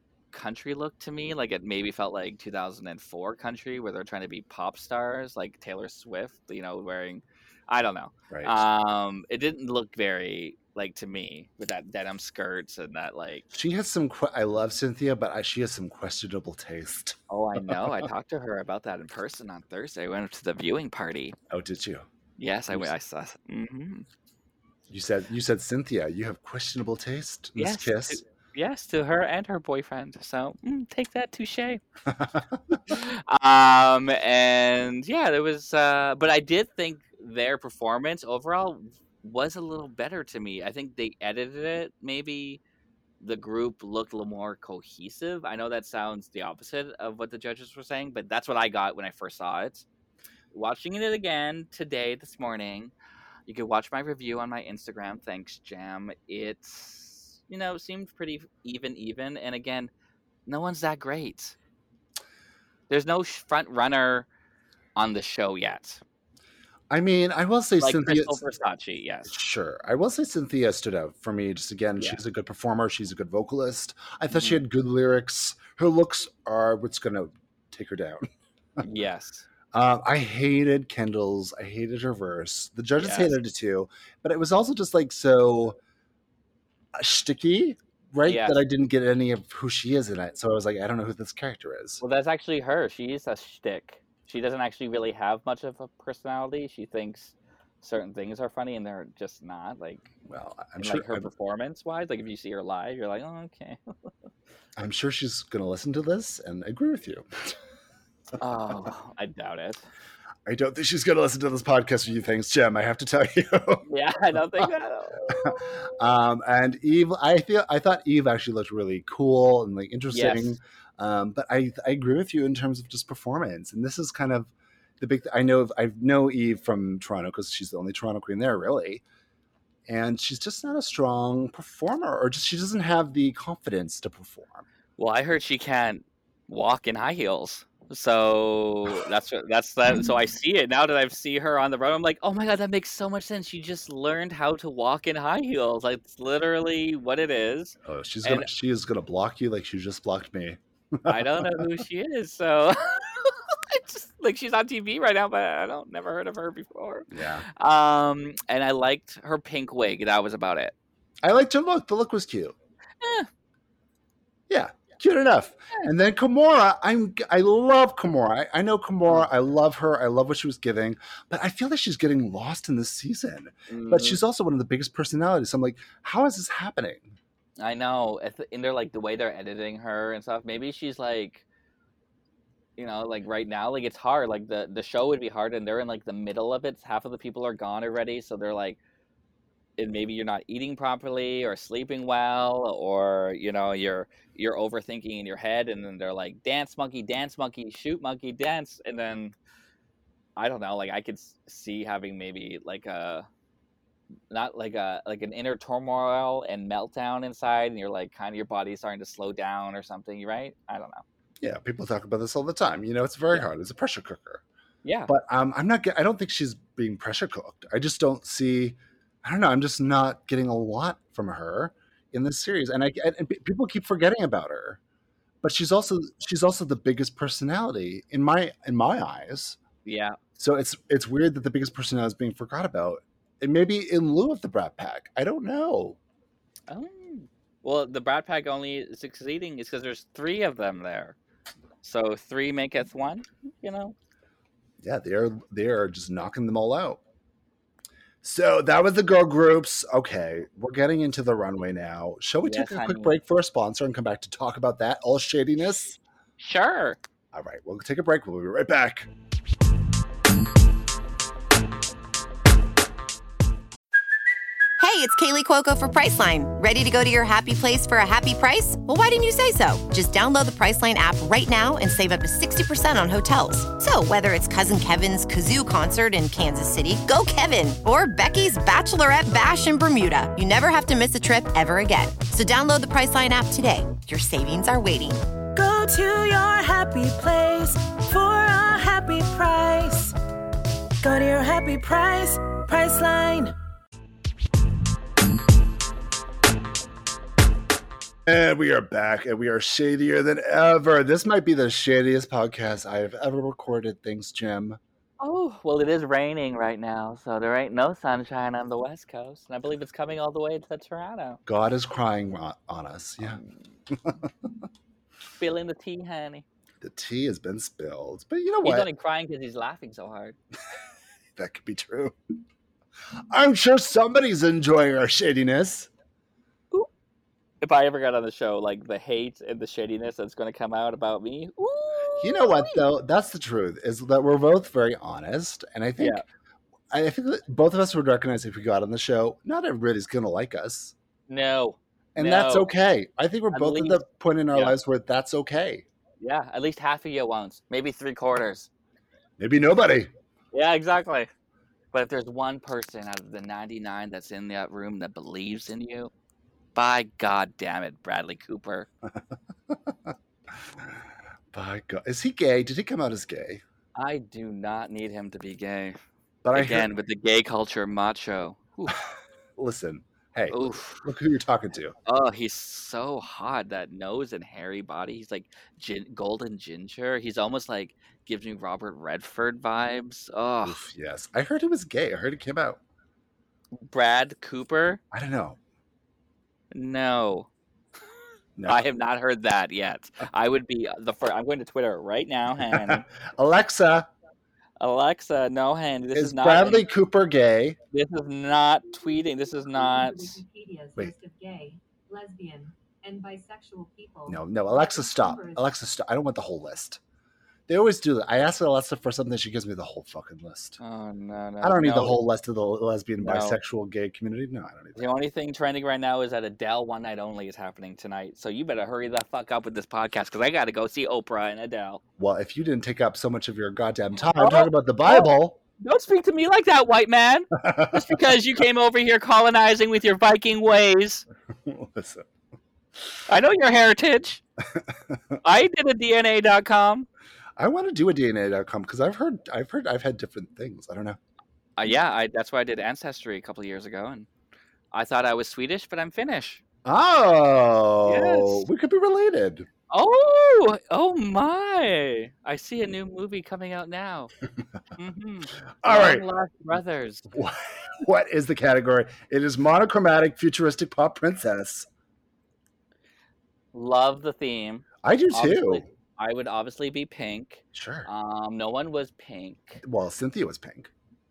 country look to me. Like it maybe felt like 2004 country where they're trying to be pop stars like Taylor Swift, you know, wearing I don't know. right. Um it didn't look very like to me with that denim skirts and that like she has some. Que- I love Cynthia, but I, she has some questionable taste. oh I know. I talked to her about that in person on Thursday. I went up to the viewing party. Oh, did you? Yes, I You went. s- I saw. hmm You said you said Cynthia. You have questionable taste, Miss Yes, to- Kiss. Yes, to her and her boyfriend. So mm, take that, touche. um and yeah there was uh but i did think their performance overall was a little better to me i think they edited it maybe the group looked a little more cohesive i know that sounds the opposite of what the judges were saying but that's what i got when i first saw it watching it again today this morning you could watch my review on my instagram thanks jam it's you know seemed pretty even even and again no one's that great there's no sh- front runner on the show yet. I mean, I will say Like Cynthia. Crystal Versace, yes. Sure. I will say Cynthia stood out for me. Just again, Yeah. she's a good performer. She's a good vocalist. I thought Mhm. she had good lyrics. Her looks are what's going to take her down. yes. Um, I hated Kendall's. I hated her verse. The judges Yes. hated it too. But it was also just like so uh, sticky, right? Yes. That I didn't get any of who she is in it. So I was like, I don't know who this character is. Well, that's actually her. She's a shtick. She doesn't actually really have much of a personality. She thinks certain things are funny and they're just not. Like, Well, I'm and, sure. like her I'm, performance wise, like if you see her live, you're like, oh, okay. I'm sure she's going to listen to this and agree with you. oh, I doubt it. I don't think she's going to listen to this podcast with you. Thanks, Jim. I have to tell you. Yeah, I don't think that. um, and Eve, I feel I thought Eve actually looked really cool and like interesting. Yes. Um, but I I agree with you in terms of just performance, and this is kind of the big. I know I know Eve from Toronto because she's the only Toronto queen there, really. And she's just not a strong performer, or just she doesn't have the confidence to perform. Well, I heard she can't walk in high heels. So that's what that's that. So I see it now that I see her on the road. I'm like, oh my god, that makes so much sense. She just learned how to walk in high heels. Like, it's literally what it is. Oh, she's gonna And- she is gonna block you like she just blocked me. I don't know who she is. So I just like she's on TV right now, but I don't never heard of her before. Yeah, Um, and I liked her pink wig. That was about it. I liked her look. The look was cute. Eh. Yeah, cute enough. Yeah. And then Kimora, I'm I love Kimora. I, I know Kimora. I love her. I love what she was giving, but I feel like she's getting lost in this season. But Mm. she's also one of the biggest personalities. So I'm like, how is this happening? I know. I th- And they're like the way they're editing her and stuff. Maybe she's like, you know, like right now, like it's hard. Like the the show would be hard, and they're in like the middle of it. Half of the people are gone already, so they're like, and maybe you're not eating properly or sleeping well or you know you're you're overthinking in your head and then they're like dance monkey dance monkey shoot monkey dance and then i don't know like i could s- see having maybe like a not like a like an inner turmoil and meltdown inside and you're like kind of your body's starting to slow down or something right i don't know Yeah, people talk about this all the time. You know, it's very Yeah. hard. It's a pressure cooker. yeah But um, I'm not. Get, I don't think she's being pressure cooked. I just don't see. I don't know. I'm just not getting a lot from her in this series, and I and, and pe- people keep forgetting about her. But she's also she's also the biggest personality in my in my eyes. yeah So it's it's weird that the biggest personality is being forgot about, and maybe in lieu of the Brat Pack. I don't know. Oh. Well, the Brad Pack only succeeding is because there's three of them there. So three maketh one, you know? yeah, they are they are just knocking them all out. So that was the girl groups. Okay, we're getting into the runway now. Shall we take Yes, a honey. quick break for a sponsor and come back to talk about that all shadiness? Sure. All right, we'll take a break. We'll be right back. Hey, it's Kaylee Cuoco for Priceline. Ready to go to your happy place for a happy price? Well, why didn't you say so? Just download the Priceline app right now and save up to 60% on hotels. So, whether it's Cousin Kevin's Kazoo concert in Kansas City, go Kevin, or Becky's Bachelorette Bash in Bermuda, you never have to miss a trip ever again. So, download the Priceline app today. Your savings are waiting. Go to your happy place for a happy price. Go to your happy price, Priceline. And we are back, and we are shadier than ever. This might be the shadiest podcast I have ever recorded. Thanks, Jim. Oh, well, it is raining right now, so there ain't no sunshine on the West Coast. And I believe it's coming all the way to Toronto. God is crying on on us. Yeah, Spilling the tea, honey. the tea has been spilled, but you know He's what? only crying because he's laughing so hard. that could be true. I'm sure somebody's enjoying our shadiness. If I ever got on the show, like the hate and the shadiness that's going to come out about me. Ooh, You know what though? That's the truth. Is that we're both very honest, and I think Yeah. I think that both of us would recognize if we got on the show, not everybody's going to like us, No. and that's No. okay. I think we're At both at least- the point in our yeah. lives where that's okay. Yeah, at least half of you won't. Maybe three quarters. Maybe nobody. Yeah, exactly. But if there's one person out of the 99 that's in that room that believes in you, by God damn it, Bradley Cooper. By God, is he gay? Did he come out as gay? I do not need him to be gay. But I hear, Again, with the gay culture macho. Oof. listen. Hey, oof. look who you're talking to. Oh, he's so hot. That nose and hairy body. He's like gin- golden ginger. He's almost like gives me Robert Redford vibes. Oh, Oof, yes, I heard he was gay. I heard he came out. Brad Cooper? I don't know. No. No. I have not heard that yet. I would be uh, the first. I'm going to Twitter right now, Hanny. Alexa, Alexa, no, Hanny. This is, is, not. Bradley Cooper gay? This is not tweeting. This is not. Wikipedia's Wait. list of gay, lesbian, and bisexual people. No, no, Alexa, stop. Cooper is- Alexa, stop. I don't want the whole list. They always do that. I ask Alexa for something, she gives me the whole fucking list. Oh no, no. I don't need the no. whole list of the lesbian, No. bisexual, gay community. No, I don't need The that. only thing trending right now is that Adele One Night Only is happening tonight. So you better hurry the fuck up with this podcast because I got to go see Oprah and Adele. Well, if you didn't take up so much of your goddamn time Oh, talking about the Bible, Don't speak to me like that, white man. Just because you came over here colonizing with your Viking ways. Oh. listen. I know your heritage. I did a DNA.com. I want to do a DNA.com because I've heard, I've heard, I've had different things. I don't know. Uh, yeah, I, that's why I did ancestry a couple of years ago, and I thought I was Swedish, but I'm Finnish. Oh, we could be related. Oh, oh my! I see a new movie coming out now. hmm All right. brothers. What, what is the category? It is monochromatic, futuristic pop princess. Love the theme. I do too. Obviously. I would obviously be pink. Sure. Um, no one was pink. well, Cynthia was pink.